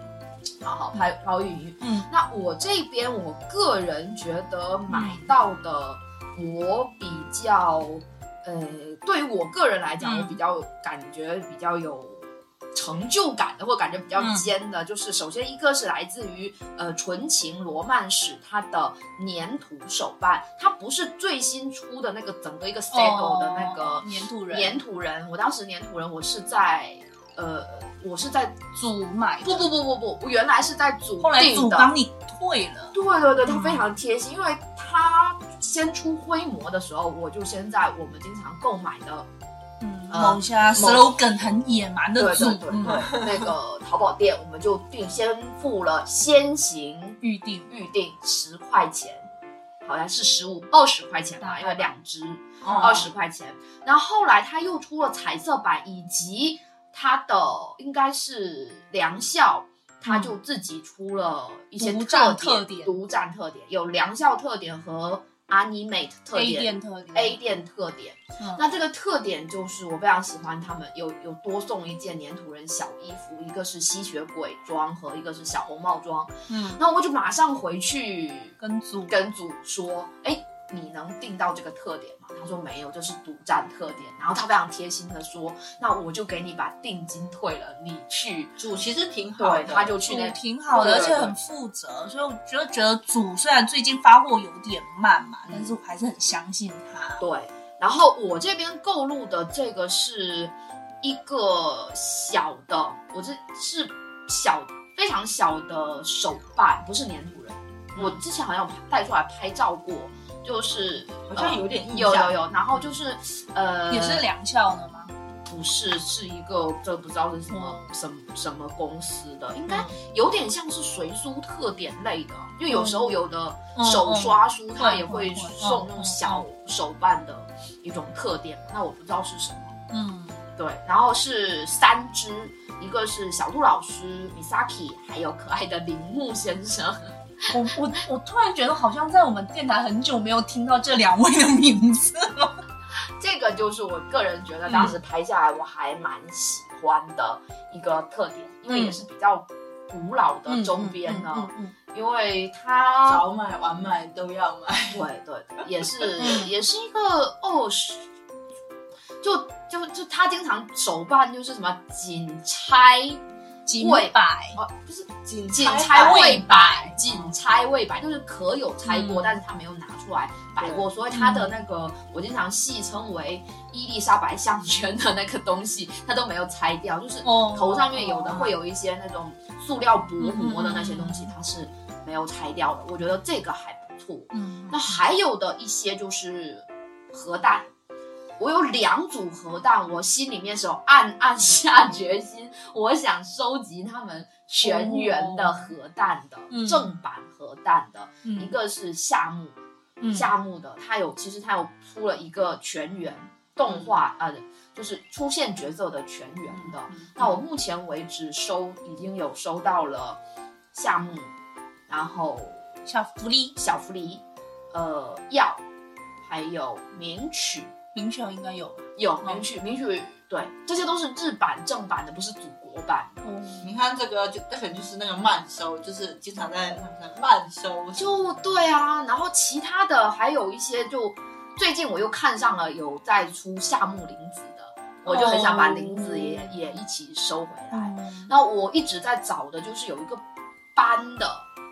好好抛抛玉玉。嗯嗯，那我这边我个人觉得买到的，我比较，呃，对于我个人来讲，嗯我比较感觉比较有。成就感的，或感觉比较尖的，嗯就是首先一个是来自于呃纯情罗曼史它的粘土手办，它不是最新出的那个整个一个 set 的那个粘土人粘土哦人，我当时粘土人我是在呃我是在组买的，不不不不不，我原来是在组后来定组的帮。你退了。对对对，他嗯非常贴心，因为他先出规模的时候，我就先在我们经常购买的嗯，呃某家 slogan 很野蛮的对组对对嗯对那个淘宝店，我们就定先付了先行预定，预定十块钱，好像是十五二十块钱吧，因为两只二哦十块钱。然后后来他又出了彩色版，以及他的应该是良效，他就自己出了一些嗯特独点，占特点独占特点有良效特点和 Animate 特 A 点。店特点 A 店特点，嗯那这个特点就是我非常喜欢他们有有多送一件粘土人小衣服，一个是吸血鬼装和一个是小红帽装，嗯，那我就马上回去跟组跟组说，哎，你能定到这个特点吗？他说没有，这是独占特点。然后他非常贴心的说，那我就给你把定金退了，你去。主其实挺好的，对，他就去嗯那组嗯挺好的，而对对且很负责，所以我觉得觉得组虽然最近发货有点慢嘛，嗯但是我还是很相信他。对。然后我这边购入的这个是一个小的，我这是小非常小的手办，不是粘土人。嗯我之前好像有带出来拍照过，就是好像有点印象有有有，然后就是呃，嗯也是良效的吗？不不是是一个这不知道是什么、什么什么公司的，应该有点像是水书特点类的，因为有时候有的手刷书它也嗯会嗯送那种小手办的一种特点，那我不知道是什么。嗯，对，然后是三只，一个是小鹿老师 Misaki，还有可爱的铃木先生。 我我我突然觉得好像在我们电台很久没有听到这两位的名字了。这个就是我个人觉得当时拍下来我还蛮喜欢的一个特点，因为也是比较古老的周边呢，嗯嗯因为它早买晚买都要买。对对对也是嗯也是一个哦，是就就就他经常手办就是什么锦钗嗯，几贵百，哦，不是锦锦钗未未摆，锦钗未摆就是可有拆过，嗯但是他没有拿出来摆过，所以他的那个我经常戏称为伊丽莎白项圈的那个东西，他都没有拆掉，就是哦头上面有的会有一些那种塑料薄膜的那些东西，它是没有拆掉的。我觉得这个还不错。嗯那还有的一些就是核弹，我有两组核弹，我心里面是有暗暗下 决心，我想收集他们全员的核弹的、哦嗯正版核弹的，嗯一个是夏目，嗯夏目的他有其实他有出了一个全员动画、嗯呃，就是出现角色的全员的。那我目前为止收已经有收到了夏目，然后小福利小福梨，呃，药，还有名曲，名球应该有吧？有嗯名曲，名曲，对，这些都是日版正版的，不是祖国版的。哦，你看这个就这可能就是那个慢收，就是经常在慢收，就对啊，然后其他的还有一些就，最近我又看上了有在出夏目玲子的，我就很想把玲子也、哦嗯也一起收回来。那我一直在找的就是有一个班的，